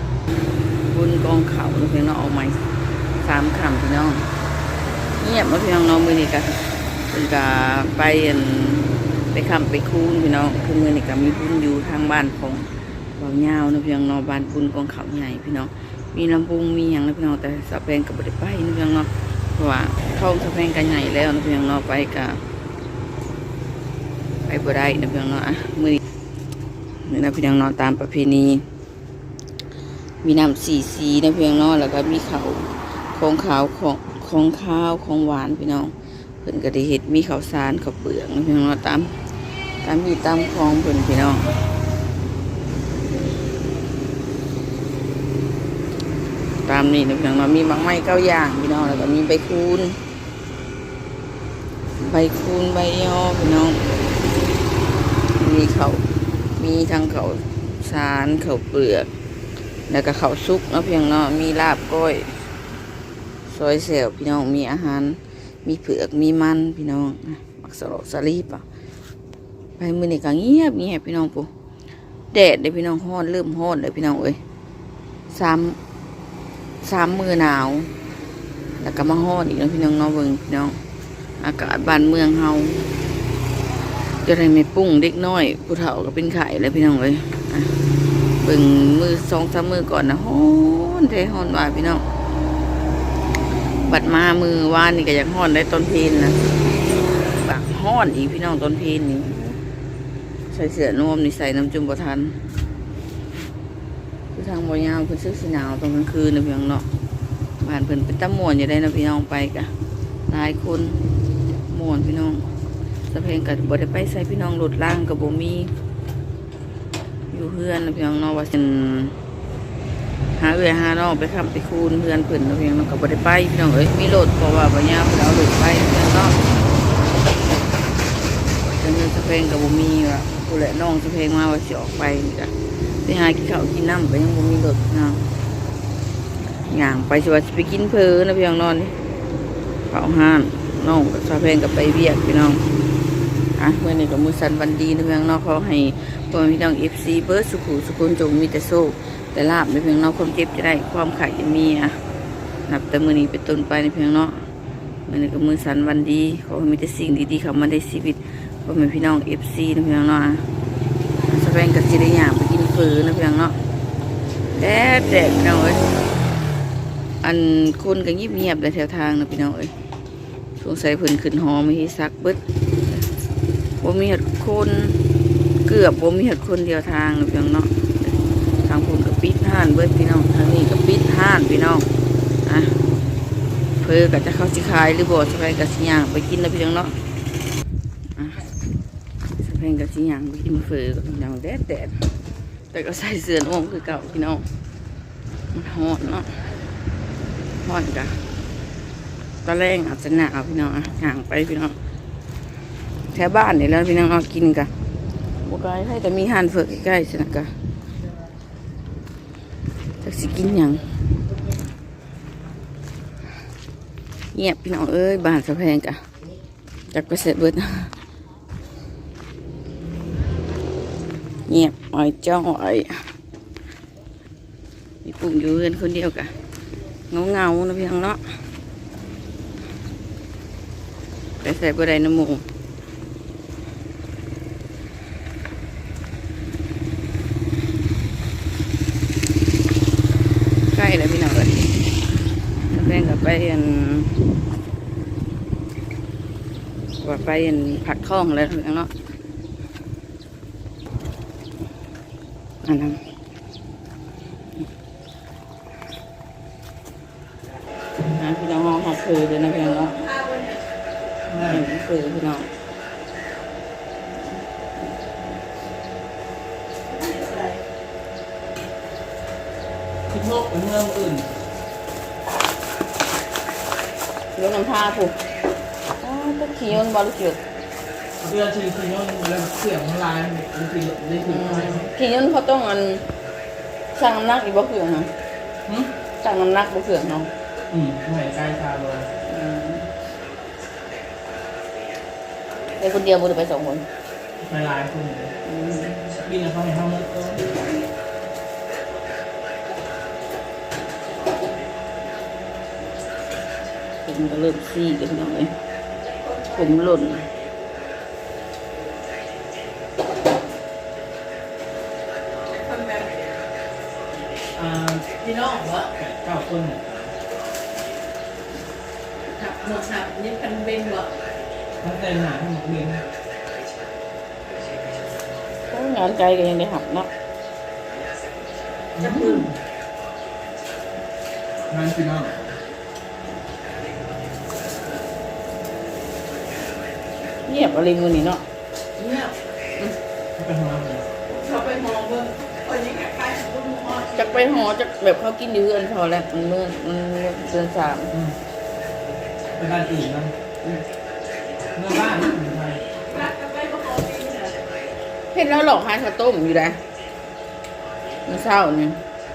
บุญกองเขาพี่น้องออกใหม่สามคำพี่น้องเงียบมาพี่น้องเน้องมื่อนี้ก็เป็นก็ไปอัน ไปคำไปคูนพี่น้องคือมือนี่ก็มีบุญอยู่ทางบ้านของเบาเงาวนะพี่น้องนอบ้านบุญกองเขาใหญ่พี่น้องมีลำพุงมีอย่างนะพี่น้องแต่สะแพงกับบริไปนะพี่น้องเนาะเพราะว่าท้องสะแพงกันใหญ่แล้วนะพี่น้องเนาะไปกับไปบ่ได้นะพี่น้องเนาะมือนี้นี่นะพี่น้องเนาะตามประเพณีมีน้ำสีสีนะเพี่น้องนาะแล้วก็มีเขาของขาวของของข้าวของหวานพี่น้องเพิ่นก็ได้เฮ็ดมีข้าวสารข้าวเปลือกนะเพี่น้องนาะตาม ตามมีตามคลองเพิ่นพี่น้องตามนี่นะพี่น้องเนาะมีบางไม้เก้าอย่างพี่น้องแล้วก็มีใบคูนใบคูนใบยอพี่น้อง มีเขามีทั้งเขาวสารข้าเปลือก แล้วก็เขาซุกเนาะพี่น้องเนาะมีลาบก้อยซอยเซลพี่น้องมีอาหาร มีเผือกมีมันพี่น้องอะมักสโลสลีปอะ ไปมือนี่ก็เงียบเงียบพี่น้องปุ๊แดดเลยพี่น้องฮ้อนเริ่มฮ้อนเลยพี่น้องเอ้ยสามสามมือหนาว แล้วก็มาฮ้อนอีกแล้วพี่น้องเน้องเบิ่งพี่น้อง อากาศบ้านเมืองเฮาจะได้ไม่ปุ้งเด็กน้อยผู้เฒ่าก็เป็นไข่แล้วพี่น้องเอ้ยเบิ่งมือสองสามมือก่อนนะฮ้อนแท้ฮ้อนว่าพี่น้องบัดมามือว่านนี่ก็อยากห้อนได้ต้นเพนนะบักห้อนอีกพี่น้องต้นเพนนี่ ส่เสื้อนวมนี่ใส่น้ำจุ่มบทันคือทางบอยาวเพิ่นซื้อสีหนาวตอนกลางคืนนะพี่น้องเนาะบ้านเพิ่นเป็นตะมวนอยู่ได้นะพี่น้องไปกะหลายคนมวนพี่น้องสะเพงกับบ่ได้ไปใส่พี่น้องรถล่างกับบ่มี อยู่เพื่อนนะพี่น้องเนาะว่าเป็นหาเอื้อยหาน้องไปขับไปคูนเพื่อนเพื่อนเพียงเราก็บ่ได้ไปพี่น้องเอ้ยมีรถเพราะว่าบ่ยามเราหลุดไปเพื่อนเนาะจะมีสะเพงกับบ่มีว่าูแหละน้องสะเพงมาว่าสิออกไปนี่จ้ะไปหากินข้าวกินน้ำก็ยังบ่มีรถนะย่างไปสิว่าสิไปกินเพอนนะพี่น้องนอนนี่เผาห้านน้องกับสะเพงกับไปเวียกพี่น้องอะเมื่อนี้ก็มือสันวันดีนะพี่น้องเนาะขอให้พ่อแม่พี่น้อง FC เบิร์ดสุขุสุขุนจงมีแต่โชคแต่ลาบในเพียงนาะความเจ็บจะได้ความไข่จะมีอะนับแต่มือนี้เป็นต้นไปในเพียงเนาะมือนี้ก็มือสันวันดีขอให้มีแต่สิ่งดีๆเข้ามาในชีวิต พ่อแม่พี่น้องเอฟซีนเพียงเนาะสแปงกับสิได้ย่างไปกินเฟือนเพียงเนาะแดดแดดพี่น้องเอ้ยอันคนก็เงียบเงียบๆเลยแถวทางนะพี่น้องเอ้ยสงสัยเพิ่นขึ้นหอมีซักเบิดบ่มีเหตุคนเกือบบ่มีเหตุคนเดียวทางนะเพียงเนาะทางพุ่นก็ปิดห้านเบิดพี่น้องทางนี้ก็ปิดห้านพี่น้องอะเพื่อก็จะเข้าสิขายหรือบ่สะพายกับสิย่างไปกินนะพี่น้องเนาะ สะพายกับสิย่างไปกินเฟือกับพี่น้องแดดแดดแต่ก็ใส่เสื้อโอ่งคือเก่าพี่น้องมันฮอดเนาะฮอดจ้ะตอนแรกอาจจะหนาวพี่น้องอ่างไปพี่น้องแถวบ้านนี่แล้วพี่น้องเอากินกันบุกไกลให้แต่มีห้านเฟือใกล้ๆสนะกะจักสิกินยังเงียบพี่น้องเอ้ยบ้านสะแพงกะจักไปเสร็จเบิด เงียบอ้อยจ้องอ้อยมีปุ่มอยู่เพื่อนคนเดียวกะเงาเงาๆนะพี่น้องเนาะไปใส่บ่ได้น้ำมูใกล้แล้วพี่น้องเอ้ยสะแพงกับไปอันว่าไปอันผักท้องแล้วพี่น้องเนาะ อันนั้นนะพี่น้องห้องห้องคือเลยนะพี่น้องเนาะคือพี่น้องคิดโลกเป็นเมืองอื่นเลี้ยงน้ำท่าผูกอ๋อตะเคียนบอลเกียว เดือนชื่อคือยนแล้วเสียงมันลายนี่คือนี่คืออะไรทีนั้นเขาต้องอันสั่งน้ำหนักอีกบ่เขื่องฮะหืมสั่งน้ำหนักบ่เขื่องเนาะอืมหายใจชาลงอืมไปคนเดียวบ่ได้ไปสองคนไม่ลายคุณอืมบินเข้าในห้องแล้วก็ผมก็เริ่มซี่กันหน่อยผมหล่น อ่า พี่น้องเหรอ แปดเก้าต้นเนี่ยหักหมดหักนี่พันเบงเหรอตั้งแต่หนาทั้งหมดเรียนโอ้ยงานไกลก็ยังได้หับเนาะจะพึ่งงานพี่น้องเงียบอะไรมือนี่เนาะเนี่ยเขาไปห้องเลยเขาไปมองเบิ่ง กมอดจักไปหอจักแบบเขากินอยู่เรือนพอแล้วมันเมื่อมันเดือนสามอืมไปบ้านอื่นนะอืมเมื่อบ้านอยู่ไทยรักกันไปก็พอดีนะเห็นแล้วหลอกหาข้าวต้มอยู่นะมันเศร้าเนี่ย